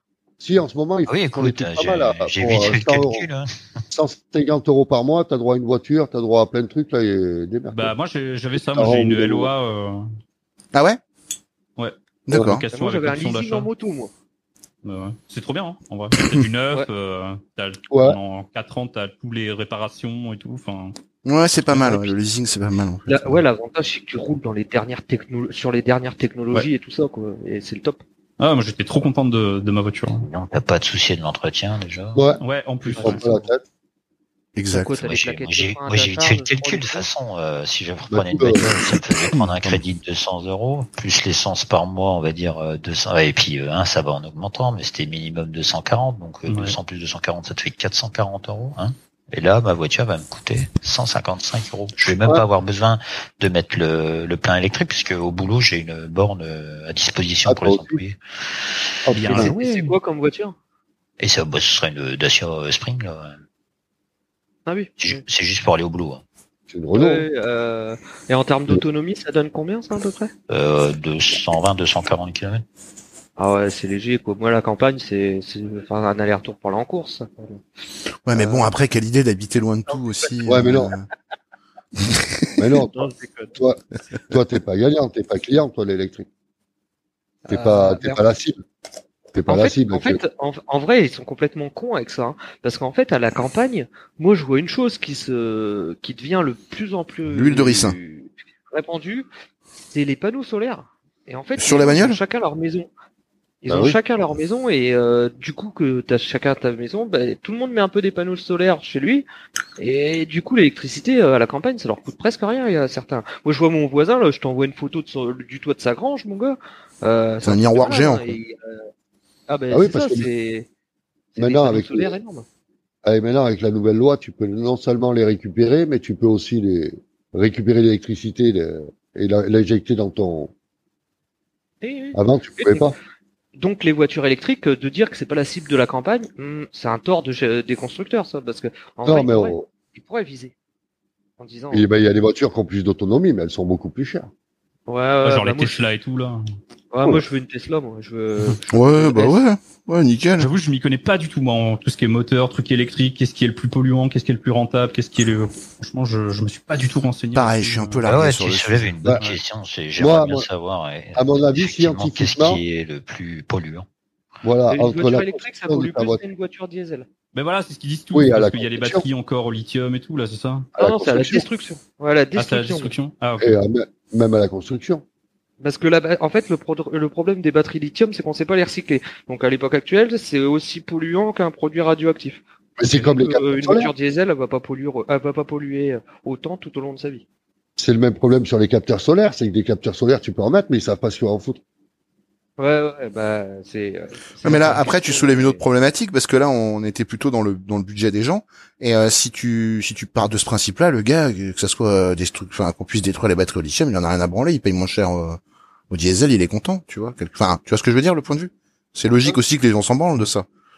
si, en ce moment, il Ah Oui, faut écoute, pas j'ai mal à- à- j'ai pour, vite euh, fait le 100 euros. calcul. hein. 150 euros par mois, t'as droit à une voiture, t'as droit à plein de trucs, là, et des merdes. Bah, moi, j'ai- j'avais ça. Ah, Moi, j'ai une oui, oui. LOA. Euh, Ah ouais Ouais. D'accord. location Moi, avec j'avais un option leasing d'achat. en moto, moi. Ouais, ouais. C'est trop bien, hein, en vrai. T'as du neuf, Ouais. euh, t'as, Ouais. pendant 4 ans, t'as tous les réparations et tout. Enfin, Ouais, c'est pas mal. ouais, Le leasing, c'est pas mal. en fait. La- ouais, l'avantage, c'est que tu roules dans les dernières techno- sur les dernières technologies et tout ça, quoi. Et c'est le top. ah, moi, j'étais trop contente de, de ma voiture. Non, t'as pas de souci de l'entretien déjà. Ouais, Ouais, en plus. tu te prends bah, pas la tête. Exact. Quoi, t'as Moi les j'ai plaquettes moi, de j'ai- frein, moi, ta j'ai vite fait le charge, calcul de toute prends les- façon. euh, si je reprenais une tout, euh, bagnole, ça me faisait prendre un crédit de 200 euros, plus l'essence par mois, on va dire euh, 200. ouais, et puis euh, hein, ça va en augmentant, mais c'était minimum 240, donc euh, Ouais. 200 plus 240, ça te fait 440 euros. Hein. Et là, ma voiture va me coûter 155 euros. Je vais même Ouais. pas avoir besoin de mettre le, le plein électrique, puisque au boulot j'ai une borne euh, à disposition Ah, pour les toi aussi. employés. Ah, Bien putain. joué. C'est quoi comme voiture Et ça, bah, ce serait une Dacia euh, Spring. là. Ah oui. C'est ju- c'est juste pour aller au boulot. hein. C'est une Renault. Ouais, euh, et en termes d'autonomie, ça donne combien, ça, à peu près Euh, 220, 240 km. Ah ouais, c'est léger, quoi. Moi, la campagne, c'est c'est- enfin, un aller-retour pour aller en course. Ouais, mais bon, après, quelle idée d'habiter loin de tout aussi. Ouais, mais non. euh, Mais non, Non, je déconne. toi, t'es pas gagnant, t'es pas client, toi, l'électrique. T'es Euh, pas, t'es merde. pas la cible. T'es pas euh, En la fait, cible. en, fait en, en vrai, ils sont complètement cons avec ça. hein. parce qu'en fait, à la campagne, moi, je vois une chose qui se, qui devient le plus en plus L'huile de ricin. répandue, c'est les panneaux solaires. Et en fait, Sur la ils ont bagnole chacun leur maison. Ils Bah ont oui. chacun leur maison et euh, du coup que t'as chacun ta maison, bah, tout le monde met un peu des panneaux solaires chez lui et du coup l'électricité euh, à la campagne ça leur coûte presque rien. Il y a certains. Moi je vois mon voisin là, je t'envoie une photo de son- du toit de sa grange, mon gars. Euh, C'est un miroir voilà, géant. hein, et, euh, ah ben Ah oui, c'est parce ça, que- c'est c'est Maintenant, des panneaux avec solaires énormes. Ah, Et maintenant, avec la nouvelle loi, tu peux non seulement les récupérer, mais tu peux aussi les récupérer l'électricité le- et la- l'injecter dans ton. Et- et- Avant, tu pouvais pas. donc les voitures électriques, euh, de dire que c'est pas la cible de la campagne, hmm, c'est un tort de chez- des constructeurs ça, parce que en vrai, Non, ils, mais pourraient, on- ils pourraient viser en disant eh ben, il y a des voitures qui ont plus d'autonomie, mais elles sont beaucoup plus chères. ouais, ouais, Ah, genre bah, les moi, je, Tesla et tout, là. ouais, moi je veux une Tesla, moi je veux. Ouais, bah ouais. Ouais, nickel. J'avoue, je m'y connais pas du tout, moi, en tout ce qui est moteur, truc électrique, qu'est-ce qui est le plus polluant, qu'est-ce qui est le plus rentable, qu'est-ce qui est le. Franchement, je, je me suis pas du tout renseigné. Pareil, je suis un peu Ah largué ouais, sur tu le soulèves sujet. une bonne Bah, question. C'est j'aimerais bien moi- savoir. eh, à mon avis, effectivement, scientifiquement- qu'est-ce qui est le plus polluant Voilà. une Ah, entre voiture la- électrique, ça construction pollue de ta plus voiture. qu'une voiture diesel. euh, Mais voilà, c'est ce qu'ils disent tous. Oui, à parce la qu'il y a les construction. batteries encore au lithium et tout, là, c'est ça à Non, Ah, la non, c'est à la construction. destruction. Ouais, la Ah, c'est la destruction. destruction Ah, ok. Et à me- même à la construction. Parce que là, bah, en fait, le, pro- le problème des batteries lithium, c'est qu'on sait pas les recycler. Donc à l'époque actuelle, c'est aussi polluant qu'un produit radioactif. Mais c'est comme les Euh, capteurs une solaires. voiture diesel, elle va pas polluer, elle va pas polluer autant tout au long de sa vie. C'est le même problème sur les capteurs solaires. C'est que des capteurs solaires, tu peux en mettre, mais ils savent pas ce qu'ils vont en foutre. Ouais, ouais, bah c'est. euh, c'est- Ouais, mais là, après, tu soulèves une autre problématique parce que là, on était plutôt dans le dans le budget des gens. Et euh, si tu si tu pars de ce principe-là, le gars, que ça soit euh, des trucs, enfin, qu'on puisse détruire les batteries au lithium, il en a rien à branler. Il paye moins cher euh, au diesel, il est content, tu vois. Quel- Enfin, tu vois ce que je veux Bah, dire, le point de vue. C'est logique aussi que les gens s'en branlent de ça,